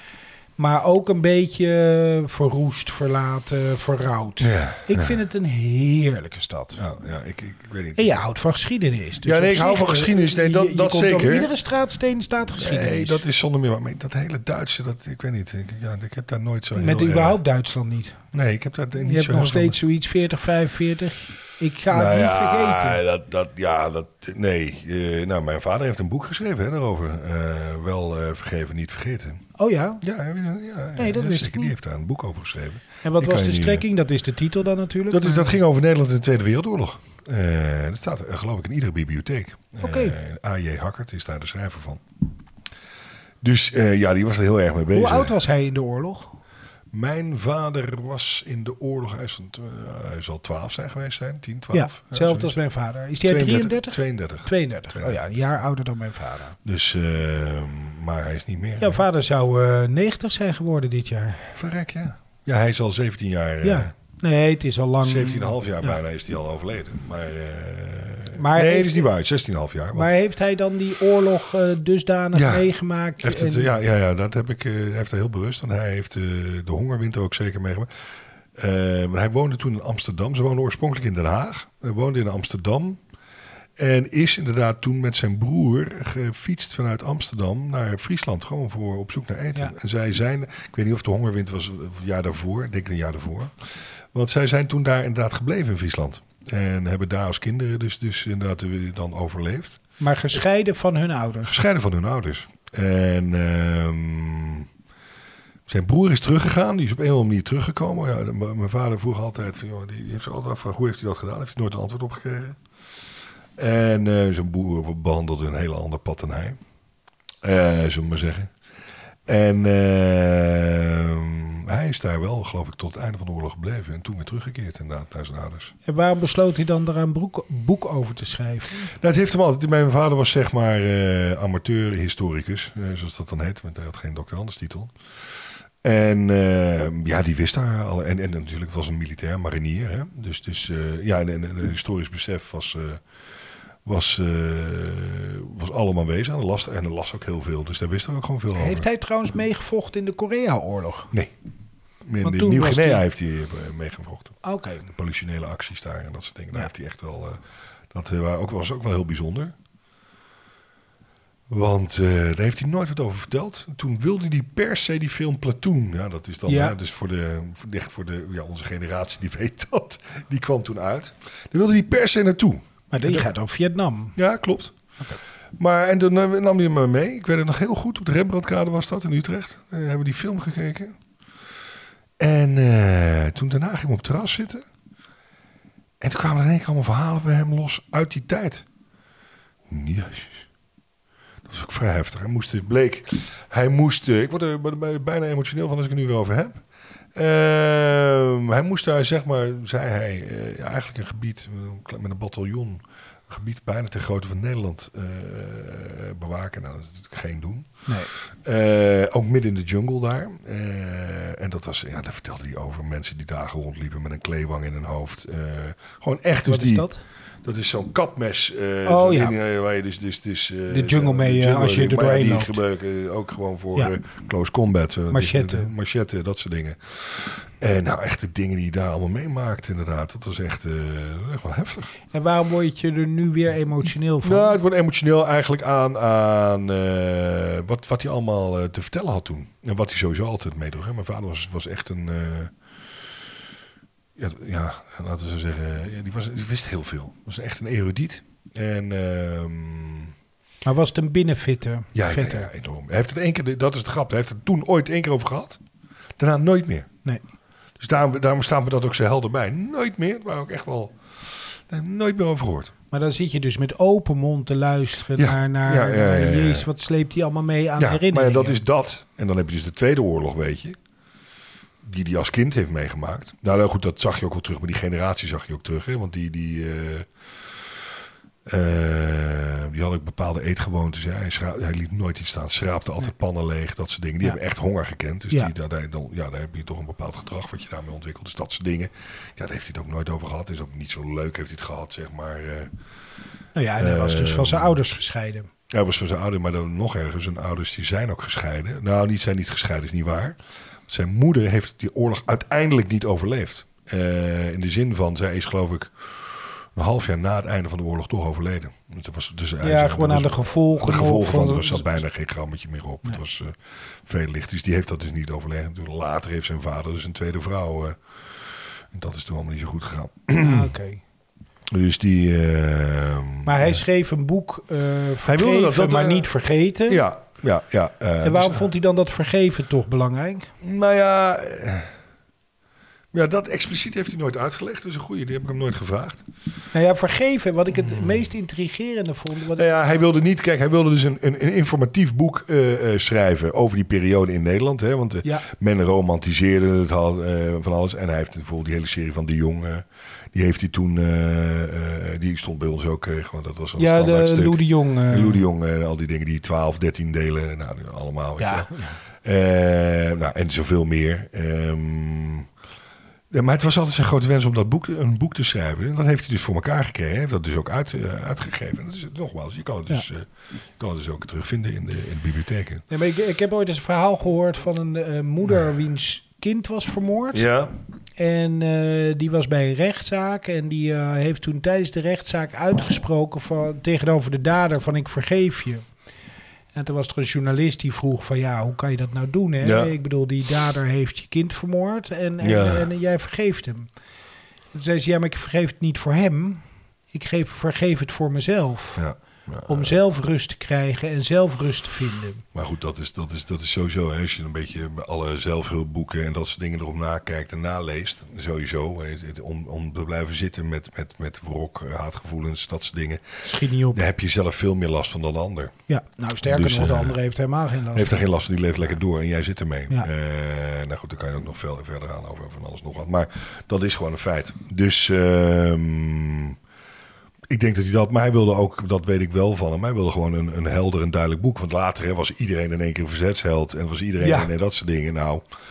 Maar ook een beetje eh, verroest, verlaten, verrouwd. Ja, ik vind het een heerlijke stad. Nou, ja, ik, ik, ik weet niet. En je houdt van geschiedenis. Dus Ja, nee, op ik hou zich, van eh, geschiedenis. Nee, je- dat- je dat komt op zeker. iedere straatsteen staat geschiedenis. Nee, dat is zonder meer. waar. Maar dat hele Duitse, dat, ik weet niet. Ik, ja, ik heb daar nooit zo heel Met erg- überhaupt Duitsland niet. Nee, ik heb daar niet Je hebt zo heel nog veel- steeds zoiets 40, 45. Ik ga Nou het niet ja, vergeten. Dat, dat, ja, dat, nee. Eh, nou, mijn vader heeft een boek geschreven hè, daarover. Eh, wel eh, vergeven, niet vergeten. Oh ja? Ja, ja, ja Nee, dat ja, wist zeker. ik Die niet. heeft daar een boek over geschreven. En wat Ik was kan de je niet- eh. strekking? Dat is de titel dan natuurlijk. Dat, is, maar- dat ging over Nederland in de Tweede Wereldoorlog. Eh, dat staat eh, geloof ik in iedere bibliotheek. Oké. Eh, A.J. Hakkert is daar de schrijver van. Dus eh, ja, die was er heel erg mee bezig. Hoe oud was hij in de oorlog? Mijn vader was in de oorlog, hij, is van, tw- eh, hij zal 12 zijn geweest zijn, 10, 12. ja, hetzelfde als mijn vader. Is die uit 32. 33? 32. 32. Oh ja, een jaar ouder dan mijn vader. Dus, eh, maar hij is niet meer. Jouw vader zou eh 90 zijn geworden dit jaar. Verrek, ja. Ja, hij is al 17 jaar, eh, Ja. Nee, het is al lang. 17,5 jaar bijna is hij al overleden. Maar, eh, Maar nee, dat heeft- is niet waar, 16,5 jaar. want Maar heeft hij dan die oorlog eh, dusdanig Ja. meegemaakt? heeft het, en- ja, ja, ja, dat heb ik, eh, hij heeft er heel bewust, want hij heeft eh, de hongerwinter ook zeker meegemaakt. Eh, maar hij woonde toen in Amsterdam. Ze woonde oorspronkelijk in Den Haag. Hij woonde in Amsterdam. En is inderdaad toen met zijn broer gefietst vanuit Amsterdam naar Friesland. Gewoon voor op zoek naar eten. Ja. En zij zijn, ik weet niet of de hongerwinter was of een jaar daarvoor. Ik denk een jaar daarvoor. Want zij zijn toen daar inderdaad gebleven in Friesland. En hebben daar als kinderen dus, dus inderdaad eh, dan overleefd. Maar gescheiden van hun ouders. Gescheiden van hun ouders. En ehm, zijn broer is teruggegaan. Die is op een of andere manier teruggekomen. Ja, de- m- mijn vader vroeg altijd van, joh, die heeft zich altijd afgevraagd, hoe heeft hij dat gedaan? Heeft hij nooit een antwoord op gekregen. En eh, zijn broer behandelde een hele ander pad dan hij. Eh, zullen we maar zeggen. En ehm, hij is daar wel, geloof ik, tot het einde van de oorlog gebleven. En toen weer teruggekeerd inderdaad naar zijn ouders. En waarom besloot hij dan eraan broek, boek over te schrijven? Nou, het heeft hem altijd. Mijn vader was zeg maar eh, amateur-historicus, eh, zoals dat dan heet, want hij had geen doctoranderstitel. En eh, ja, die wist daar al. En, en natuurlijk was een militair, marinier. Hè? Dus, dus eh, ja, en, en, en een historisch besef was, eh, was, eh, was allemaal aanwezig. En hij las, en hij las ook heel veel, dus daar wist hij ook gewoon veel over. Heeft hij trouwens meegevochten in de Korea-oorlog? Nee. In Want de toen Nieuw-Guinea was die- heeft hij eh, meegevochten Oké. politionele acties daar en dat soort dingen. Daar Ja. heeft hij echt wel. eh, dat eh, wa- ook, was ook wel heel bijzonder. Want eh, daar heeft hij nooit wat over verteld. Toen wilde hij per se die film Platoon. Ja, dat is dan Ja. hè, dus voor de, voor- echt voor de, ja, onze generatie die weet dat. Die kwam toen uit. Daar wilde hij per se naartoe. Maar die gaat over Vietnam. Ja, klopt. Maar en toen eh, nam hij me mee. Ik weet het nog heel goed. Op de Rembrandtkade was dat in Utrecht. Eh, hebben we die film gekeken. En eh, toen daarna ging ik op het terras zitten. En toen kwamen er in één keer allemaal verhalen bij hem los uit die tijd. Jezus. Dat was ook vrij dus heftig. Hij moest, bleek, hij moest, eh, ik word er bij- bij- bijna emotioneel van als ik het nu weer over heb. Ehm, hij moest daar, zeg maar, zei hij, eh, ja, eigenlijk een gebied eh, een klein- met een bataljon. Een gebied bijna te grootte van Nederland eh, bewaken. Nou, dat is natuurlijk geen doen. Nee. Eh, ook midden in de jungle daar. Eh, en dat was, ja, daar vertelde hij over mensen die dagen rondliepen met een kleewang in hun hoofd. Eh, gewoon echt. Dus Wat die, is dat? dat is zo'n kapmes. eh, Oh, zo'n ja. ding, eh, waar je dus, dus, dus, eh, De jungle mee, eh, jungle als je ding. er Maar ja, doorheen Die loopt. gebruiken eh, ook gewoon voor Ja. eh, close combat. eh, Machette. dus, eh, machette, dat soort dingen. En nou, echt de dingen die je daar allemaal meemaakt, inderdaad. Dat was echt, eh, echt wel heftig. En waarom word je er nu weer emotioneel van? Nou, het wordt emotioneel eigenlijk aan, aan eh, wat, wat hij allemaal eh, te vertellen had toen. En wat hij sowieso altijd meedroeg. hè. Mijn vader was, was echt een... eh, ja, t- ja, laten we zo zeggen, ja, die, was, die wist heel veel. Was echt een erudiet. En ehm, Maar was het een binnenfitter? ja, ja, Vetter? ja, enorm. Hij heeft het één keer, de- dat is de grap, hij heeft het toen ooit één keer over gehad. Daarna nooit meer. Nee. Dus daarom, daarom staat me dat ook zo helder bij. Nooit meer, waar ook echt wel daar heb ik nooit meer over gehoord. Maar dan zit je dus met open mond te luisteren Ja, naar, naar, ja, ja, ja, ja. naar Jezus, wat sleept hij allemaal mee aan herinneringen? Maar ja, dat is dat. En dan heb je dus de Tweede Oorlog, weet je. Die hij als kind heeft meegemaakt. Nou, nou goed, dat zag je ook wel terug. Maar die generatie zag je ook terug. Hè? Want die, die, eh, eh, die had ook bepaalde eetgewoontes. hè. Hij, schra- hij liet nooit iets staan. Schraapte altijd pannen leeg. Dat soort dingen. Die Ja. hebben echt honger gekend. Dus Ja. die, daar, daar, dan, ja, daar heb je toch een bepaald gedrag wat je daarmee ontwikkelt. Dus dat soort dingen. Ja, daar heeft hij het ook nooit over gehad. Is ook niet zo leuk heeft hij het gehad, zeg maar. eh. Nou ja, en hij was dus Eh, van zijn ouders gescheiden. Ja, hij was van zijn ouders, maar dan nog ergens. Zijn ouders die zijn ook gescheiden. Nou, niet zijn niet gescheiden, is niet waar. Zijn moeder heeft die oorlog uiteindelijk niet overleefd. Eh, in de zin van, zij is geloof ik een half jaar na het einde van de oorlog toch overleden. Want Het was dus Ja, gewoon aan de gevolgen. de gevolgen nog van, er zat bijna geen grammetje meer op. Het was eh, veel licht, dus die heeft dat dus niet overleefd. En toen Later heeft zijn vader dus een tweede vrouw. eh, en dat is toen allemaal niet zo goed gegaan. Ah, Oké. Dus die... eh, Maar hij schreef een boek, eh vergeven, dat- dat, maar eh, niet vergeten. Ja, ja, ja. eh, en waarom dus- vond hij dan dat vergeven toch belangrijk? Nou ja, eh, ja, dat expliciet heeft hij nooit uitgelegd. Dus een goede, die heb ik hem nooit gevraagd. Nou ja, vergeven, wat ik het Hmm. meest intrigerende vond. Wat Nou ja, hij wilde niet, kijk, hij wilde dus een, een, een informatief boek eh, eh, schrijven over die periode in Nederland. Hè, want eh, Ja. men romantiseerde het al, eh, van alles. En hij heeft bijvoorbeeld die hele serie van De Jong, eh, die heeft hij toen, eh, eh, die stond bij ons ook, eh, gewoon, dat was een ja, standaard de stuk. Lou de Jong. eh, En Lou de Jong en al die dingen, die 12, 13 delen, nou, die allemaal. weet je Ja, wel. Eh, nou, en zoveel meer. Ehm, ja, maar het was altijd zijn grote wens om dat boek, een boek te schrijven. En dat heeft hij dus voor elkaar gekregen. Hij heeft dat dus ook uit, eh, uitgegeven. En dat is, nogmaals, je kan het dus, eh, je kan het dus ook terugvinden in de, in de bibliotheken. Nee, maar ik, ik heb ooit eens een verhaal gehoord van een eh, moeder wiens kind was vermoord. Ja, En eh, die was bij een rechtszaak. En die eh, heeft toen tijdens de rechtszaak uitgesproken van, tegenover de dader van ik vergeef je. En toen was er een journalist die vroeg van ja, hoe kan je dat nou doen? Hè? Ja. Ik bedoel, die dader heeft je kind vermoord en, en, Ja. en, jij vergeeft hem. Toen zei ze, ja, maar ik vergeef het niet voor hem. Ik geef, vergeef het voor mezelf. ja. Om zelf rust te krijgen en zelf rust te vinden. Maar goed, dat is, dat is, dat is sowieso. Hè, als je een beetje alle zelfhulpboeken en dat soort dingen erop nakijkt en naleest. Sowieso. hè, het- het- Om, om te blijven zitten met, met, met wrok, haatgevoelens, dat soort dingen. Schiet niet op. Daar heb je zelf veel meer last van dan de ander. Ja, nou sterker Dus, nog, de eh, andere heeft helemaal geen last. Heeft er geen last van, die leeft lekker door en jij zit ermee. Ja. Eh, nou goed, daar kan je ook nog veel verder aan over van alles nog wat. Maar dat is gewoon een feit. Dus ehm, ik denk dat hij dat, maar hij wilde ook, dat weet ik wel van hem, hij wilde gewoon een, een helder en duidelijk boek. Want later hè, was iedereen in één keer een verzetsheld en was iedereen Ja. en dat soort dingen. Nou,